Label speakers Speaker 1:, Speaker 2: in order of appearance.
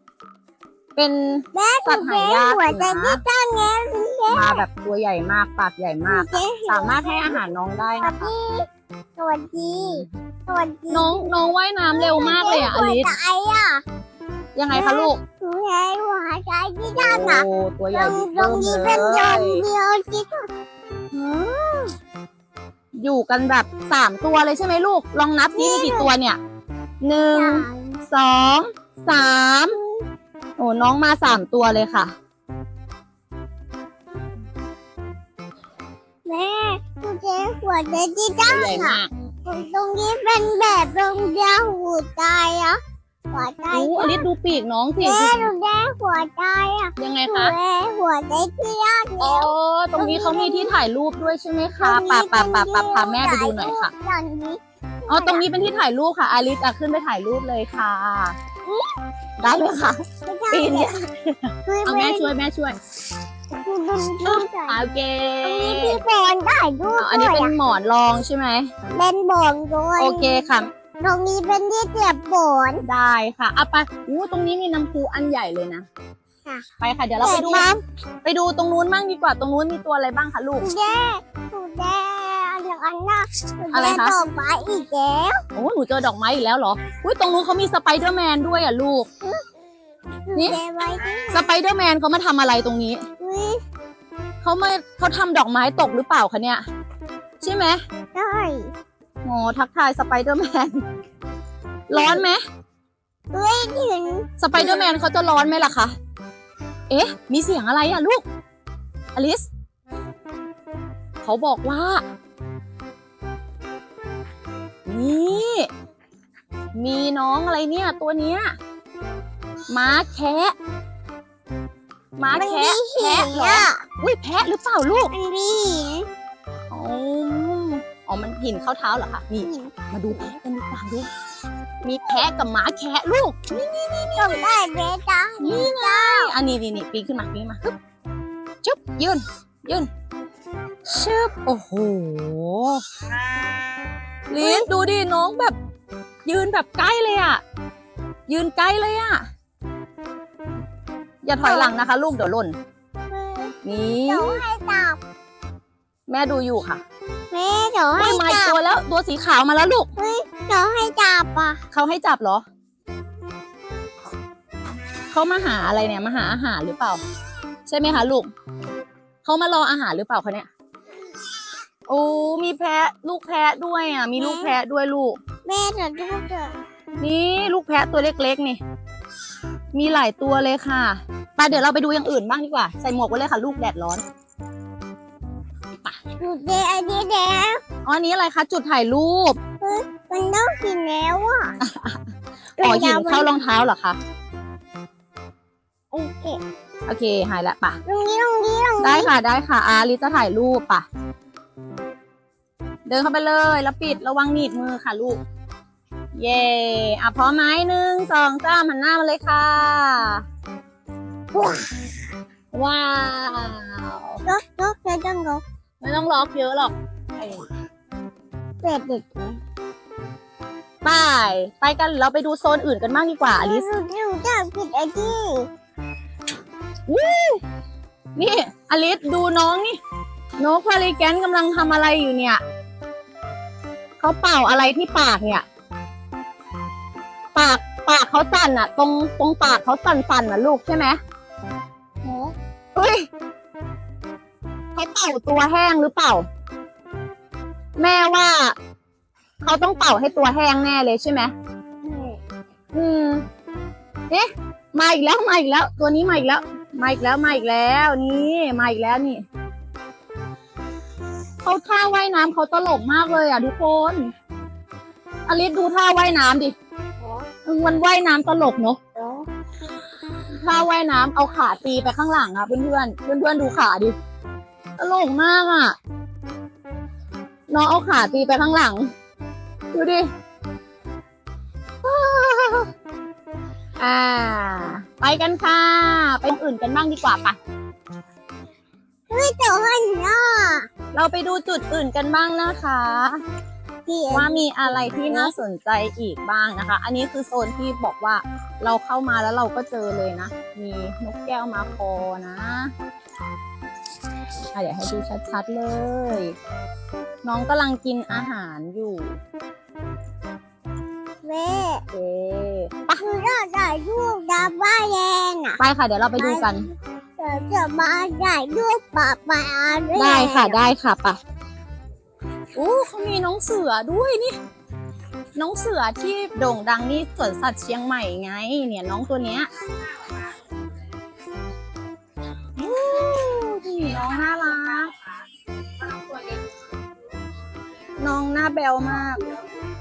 Speaker 1: เป็น
Speaker 2: แม่
Speaker 1: สั
Speaker 2: สุ
Speaker 1: ตว์
Speaker 2: ดี
Speaker 1: หายาก
Speaker 2: หัวใจ
Speaker 1: นะ
Speaker 2: ที่จ้างไง
Speaker 1: มาแบบตัวใหญ่มากปากใหญ่มาก สามารถให้อาหารน้องได้
Speaker 2: สวั
Speaker 1: นะ
Speaker 2: สดีสวัสดีสวัสดี
Speaker 1: น้องน้องว่ายน้ำเร็วมากเลยอะอลิส
Speaker 2: หัวใจอะ
Speaker 1: ยังไงคะลูก
Speaker 2: หนูใช้หัวใจที่จ้าง
Speaker 1: โอ้
Speaker 2: อะ
Speaker 1: ตัวให
Speaker 2: ต
Speaker 1: ญ่
Speaker 2: รง
Speaker 1: บิ๊ก
Speaker 2: ตร
Speaker 1: เริ่
Speaker 2: ง
Speaker 1: ม
Speaker 2: นี้
Speaker 1: เล
Speaker 2: เป็นโดน
Speaker 1: ย
Speaker 2: เดียวที่
Speaker 1: ดอยู่กันแบบสามตัวเลยใช่ไหมลูก ลองนับนี่มีกี่ตัวเนี่ยหนึ่งสองสาม โอ้น้องมาสามตัวเลยค่ะ
Speaker 2: แม่ดูเจ๊หัวใจที่ได้
Speaker 1: ใหญ่
Speaker 2: อะ
Speaker 1: มาก
Speaker 2: ตรงนี้เป็นแบบตรงเดียวหัวใจอะหัวใจ
Speaker 1: อู้อลิสดูปีกน้องสิ
Speaker 2: แม่ดูแม่หัวใจอะ
Speaker 1: ยังไง
Speaker 2: หั
Speaker 1: คะ
Speaker 2: วหัวใจที่ได้
Speaker 1: อ๋อตรงนี้เขามีที่ถ่ายรูปด้วยใช่ไหมคะป่าป่าป่าป่าพาแม่ไปดูหน่อยค่ะ
Speaker 2: อย่างนี้
Speaker 1: อ๋อตรงนี้เป็นที่ถ่ายรูปค่ะอาลิสอะขึ้นไปถ่ายรูปเลยค่ะ ได้เลยค่ะ ปีนเนี่ยเอาแม่ช่วยแม่ช่วย
Speaker 2: คือเป็นที่ใส่
Speaker 1: โอเค
Speaker 2: พี่บอลได้ด้วย
Speaker 1: อ๋ออันนี้เป็นหมอนรองใช่ไหม
Speaker 2: เป็นบอลด้วย
Speaker 1: โอเคค่ะ
Speaker 2: ตรงนี้เป็นที่เสียบบอล
Speaker 1: ได้ค่ะอะไปอู้ตรงนี้มีน้ำพุอันใหญ่เลยนะ
Speaker 2: ค่ะ
Speaker 1: ไปค่ะเดี๋ยวเราไปดู
Speaker 2: แต่
Speaker 1: ไปดูตรงนู้นบ้างดีกว่าตรงนู้นมีตัวอะไรบ้างคะลูก
Speaker 2: ถูแย่ถูแย่อ ย่างนั้นนะถู
Speaker 1: อะไร
Speaker 2: แย่
Speaker 1: คะ
Speaker 2: ดอกไม้อีกแล้ว
Speaker 1: โอ้หนูเจอดอกไม้อีกแล้วเหรอ อุ้ยตรงนู้นเขามีสไปเดอร์แมนด้วยอะลูก นี่
Speaker 2: ถูแย่ไว้ที่
Speaker 1: สไปเดอร์แมนเขามาทำอะไรตรงนี้
Speaker 2: อุ๊ย
Speaker 1: เขามาเขาทำดอกไม้ตกหรือเปล่าคะเนี่ย ใช่ไหม
Speaker 2: ได้
Speaker 1: โอ้ทักทายสไปเดอร์แมน ร้อนไหม
Speaker 2: เฮ้ยถึง
Speaker 1: สไปเดอร์แมนเขาจะร้อนไหมล่ะคะ เอ๊ะ มีเสียงอะไรอะลูก อลิส เขาบอกว่า มีน้องอะไรเนี่ย ตัวเนี้ยม้าแคะม้า
Speaker 2: มันมี
Speaker 1: แคะ
Speaker 2: หิ
Speaker 1: แคะ
Speaker 2: น
Speaker 1: เหรอ
Speaker 2: อะ
Speaker 1: อุ้ยแพะหรือเปล่าลูก
Speaker 2: มันมีหิน
Speaker 1: อ๋ออ๋อมันหินเข้าเท้าเหรอคะนี่ มาดูแพะกันดีกว่าลูกมีแพะกับหมาแคะลูก
Speaker 2: จงได้เบต้า
Speaker 1: นี่ไงอันนี้นี่นี่ปีนขึ้นมาปีนขึ้นมาปึ๊บจุ๊บยืนยืนชึบโอ้โหลินดูดิน้องแบบ ยืนแบบใกล้เลยอะ ยืนใกล้เลยอะ อย่าถอยหลังนะคะ ลูกเดี๋ยวหล่น นี่
Speaker 2: เดี๋ยวให้จับ
Speaker 1: แม่ดูอยู่ค่ะ
Speaker 2: แม่เดี๋ยว
Speaker 1: เฮ้
Speaker 2: ให้
Speaker 1: ยมาอีก
Speaker 2: จับ
Speaker 1: ตัวแล้วตัวสีขาวมาแล้วลูก
Speaker 2: เฮ้ยเดี๋ยวให้จับอะ
Speaker 1: เขาให้จับเหรอ เขามาหาอะไรเนี่ย มาหาอาหารหรือเปล่า ใช่ไหมคะลูก เขามารออาหารหรือเปล่าคะเนี่ย โอ้ มีแพะ ลูกแพะด้วยอะ มีลูกแพะด้วยลูก
Speaker 2: แม่เดี๋ยวดูเถอะ
Speaker 1: นี่ลูกแพะตัวเล็กๆนี่ มีหลายตัวเลยค่ะไปเดี๋ยวเราไปดูอย่างอื่นบ้างดีกว่า ใส่หมวกไว้เลยค่ะ ลูกแดดร้อน
Speaker 2: ดูเดอันนี้แดง
Speaker 1: อ๋ออันนี้อะไรคะจุดถ่ายรูป
Speaker 2: มันต้องกินแล้วอะ
Speaker 1: อ๋อหินเข้ารองเท้าเหรอคะ
Speaker 2: โอเค
Speaker 1: โอเคหายละป่ะ
Speaker 2: ตรงนี้ตรงนี้ตรงนี้
Speaker 1: ได้ค่ะได้ค่ะอาลิจะถ่ายรูปป่ะ เดินเข้าไปเลยแล้วปิดระวังหนีบมือค่ะลูก เย่อะพร้อมไหมหนึ่งสองสามหันหน้ามาเลยค่ะ ว้าว
Speaker 2: ยกยกเลยต้องยก
Speaker 1: ไม่ต้องล็อกเยอะหรอก
Speaker 2: เป็ดเด็กนะ
Speaker 1: ไปไปกันเราไปดูโซนอื่นกันบ้างดีกว่าอลิส
Speaker 2: ดูดูจะผิดไอ้ที่
Speaker 1: นี่อลิสดูน้องนี่นกพาริแกนกำลังทำอะไรอยู่เนี่ย เขาเป่าอะไรที่ปากเนี่ย ปากปากเขาสั่นอะตรงตรงปากเขาสั่นๆอะลูกใช่ไหม
Speaker 2: โอ้
Speaker 1: เฮ้ยเขาเป่าตัวแห้งหรือเปล่า แม่ว่าเขาต้องเป่าให้ตัวแห้งแน่เลยใช่ไหมอืมเอ๊ะมาอีกแล้วมาอีกแล้ว ตัวนี้มาอีกแล้ว มาอีกแล้วมาอีกแล้ว นี่มาอีกแล้วนี่ เขาท่าว่ายน้ำเขาตลกมากเลยอะทุกคนอลิสดูท่าว่ายน้ำดิ
Speaker 2: โห
Speaker 1: เอมันว่ายน้ำตลกเนอะ
Speaker 2: โอ้
Speaker 1: ท่าว่ายน้ำเอาขาตีไปข้างหลังอะเพื่อนเพื่อนเพื่อนๆดูขาดิตลกมากอะน้องเอาขาตีไปข้างหลัง ดูดิอ่า ไปกันค่ะ ไปอย่างอื่นกันบ้างดีกว่าปะ
Speaker 2: ไม่เจอหันหน้า
Speaker 1: เราไปดูจุดอื่นกันบ้างนะคะ
Speaker 2: เดีย
Speaker 1: ว่ามีอะไรที่น่าสนใจอีกบ้างนะคะ อันนี้คือโซนที่บอกว่าเราเข้ามาแล้วเราก็เจอเลยนะ มีนกแก้วมาคอนะอะเดี๋ยวให้ดูชัดๆเลย น้องกำลังกินอาหารอยู่
Speaker 2: แม่
Speaker 1: โอเค
Speaker 2: คือเราได้ลูกดาบ้าแดงอะ
Speaker 1: ไปค่ะ เดี๋ยวเราไปดูกัน
Speaker 2: เดี๋ยวจะมาได้ลูกปลาปลาด้วย
Speaker 1: ได้ค่ะได้ค่ะไปะอู้เขามีน้องเสือด้วยนี่ น้องเสือที่โด่งดังนี่สวนสัตว์เชียงใหม่ไง เนี่ยน้องตัวเนี้ยอู้นี่น้องน่ารัก น้องหน้าแบวมาก